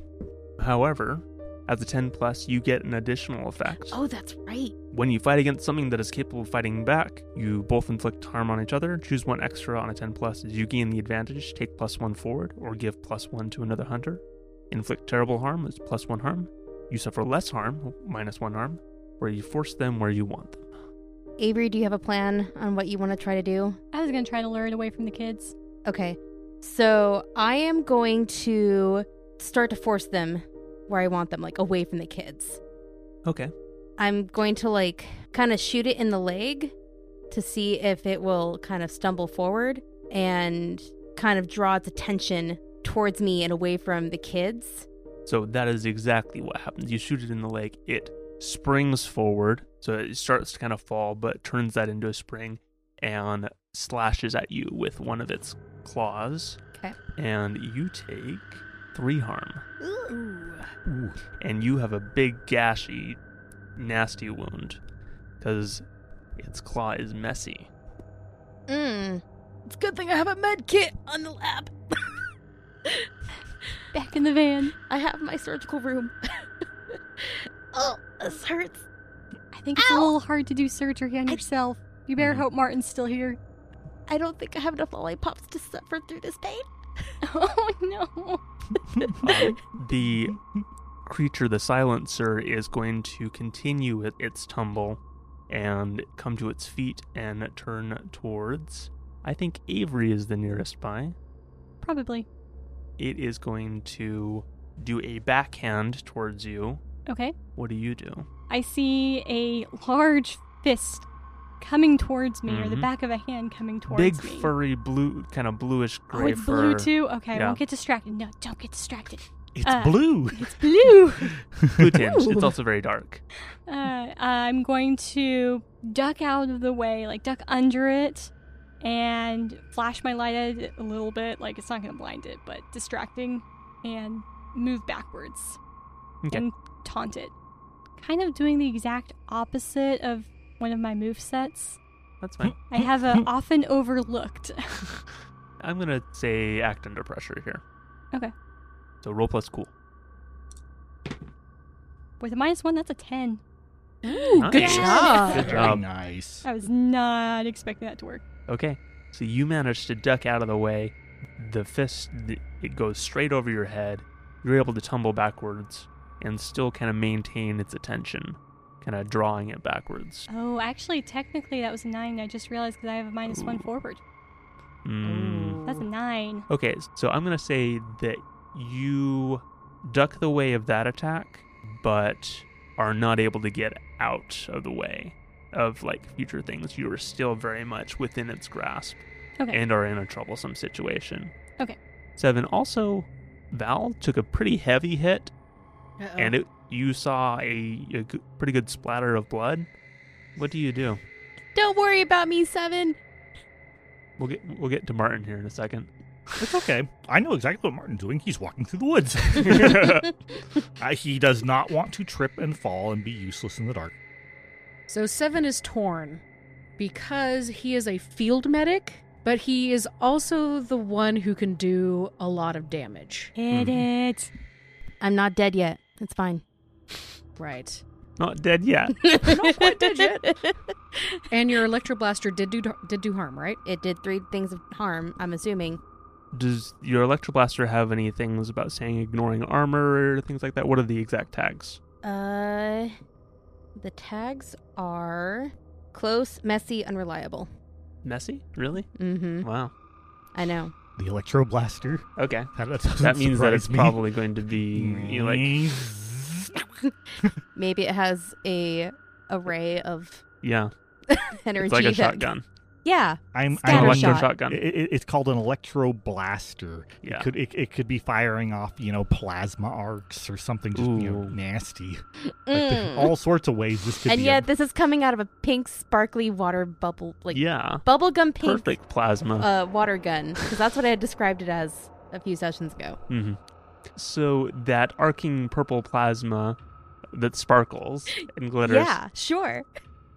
However, as a 10 plus, you get an additional effect. Oh, that's right. When you fight against something that is capable of fighting back, you both inflict harm on each other. Choose one extra on a 10 plus as you gain the advantage, take plus one forward, or give plus one to another hunter. Inflict terrible harm is plus one harm. You suffer less harm, minus one harm, where you force them where you want them. Avery, do you have a plan on what you want to try to do? I was gonna try to lure it away from the kids. Okay. So I am going to start to force them where I want them, like away from the kids. Okay. I'm going to like kind of shoot it in the leg to see if it will kind of stumble forward and kind of draw its attention towards me and away from the kids. So that is exactly what happens. You shoot it in the leg, it springs forward, so it starts to kind of fall, but turns that into a spring and slashes at you with one of its claws. Okay. And you take three harm, Ooh. and you have a big, gashy, nasty wound because its claw is messy. Mm. It's a good thing I have a med kit on the lab. Back in the van. I have my surgical room. oh, this hurts. I think it's a Ow. little hard to do surgery on yourself. You better Mm. hope Martin's still here. I don't think I have enough lollipops to suffer through this pain. Oh no. Um, the creature, the silencer, is going to continue it, its tumble and come to its feet and turn towards. I think Avery is the nearest by. Probably. It is going to do a backhand towards you. Okay. What do you do? I see a large fist coming towards me, or the Mhm. back of a hand coming towards Big me. furry blue, kind of bluish Oh, gray it's fur. blue too. Okay, Yeah. I won't get distracted. No, don't get distracted. It's Uh, blue. It's blue. Blue tinge. Ooh. It's also very dark. uh, I'm going to duck out of the way, like duck under it, and flash my light at it a little bit. Like it's not going to blind it, but distracting, and move backwards Okay. and taunt it. Kind of doing the exact opposite of one of my move sets. That's fine. I have a often overlooked. I'm gonna say act under pressure here. Okay. So roll plus cool. With a minus one, that's a ten. Ooh, good Nice. job. Good Very job. nice. I was not expecting that to work. Okay. So you manage to duck out of the way. The fist th- it goes straight over your head. You're able to tumble backwards and still kind of maintain its attention, kind of drawing it backwards. Oh, actually, technically that was a nine. I just realized because I have a minus one Ooh. forward. Mm. That's a nine. Okay, so I'm going to say that you duck the way of that attack, but are not able to get out of the way of like future things. You are still very much within its grasp Okay. and are in a troublesome situation. Okay. Seven, also, Val took a pretty heavy hit Oh. Uh-oh. and it, you saw a, a g- pretty good splatter of blood. What do you do? Don't worry about me, Seven. We'll get we'll get to Martin here in a second. It's okay. I know exactly what Martin's doing. He's walking through the woods. Uh, he does not want to trip and fall and be useless in the dark. So Seven is torn because he is a field medic, but he is also the one who can do a lot of damage. Hit Mm-hmm. it. I'm not dead yet. It's fine. Right. Not dead yet. not quite dead yet. And your electroblaster did do did do harm, right? It did three things of harm, I'm assuming. Does your electroblaster have any things about saying ignoring armor or things like that? What are the exact tags? Uh, the tags are close, messy, unreliable. Messy? Really? Mm-hmm. Wow. I know. The electroblaster. Okay. That, that, doesn't That means that surprise it's me. probably going to be you know, like Maybe it has a array of yeah, energy. it's like a that- shotgun, Yeah. an I'm, I'm Scatter electro shot. shotgun. It, it- it's called an electroblaster. Yeah. It could it, it could be firing off, you know, plasma arcs or something just you know Ooh. nasty. Like, there- Mm. all sorts of ways this could and be yet, a- this is coming out of a pink, sparkly water bubble, like yeah, bubblegum pink perfect plasma. uh, water gun, because that's what I had described it as a few sessions ago. hmm So that arcing purple plasma that sparkles and glitters. Yeah, sure.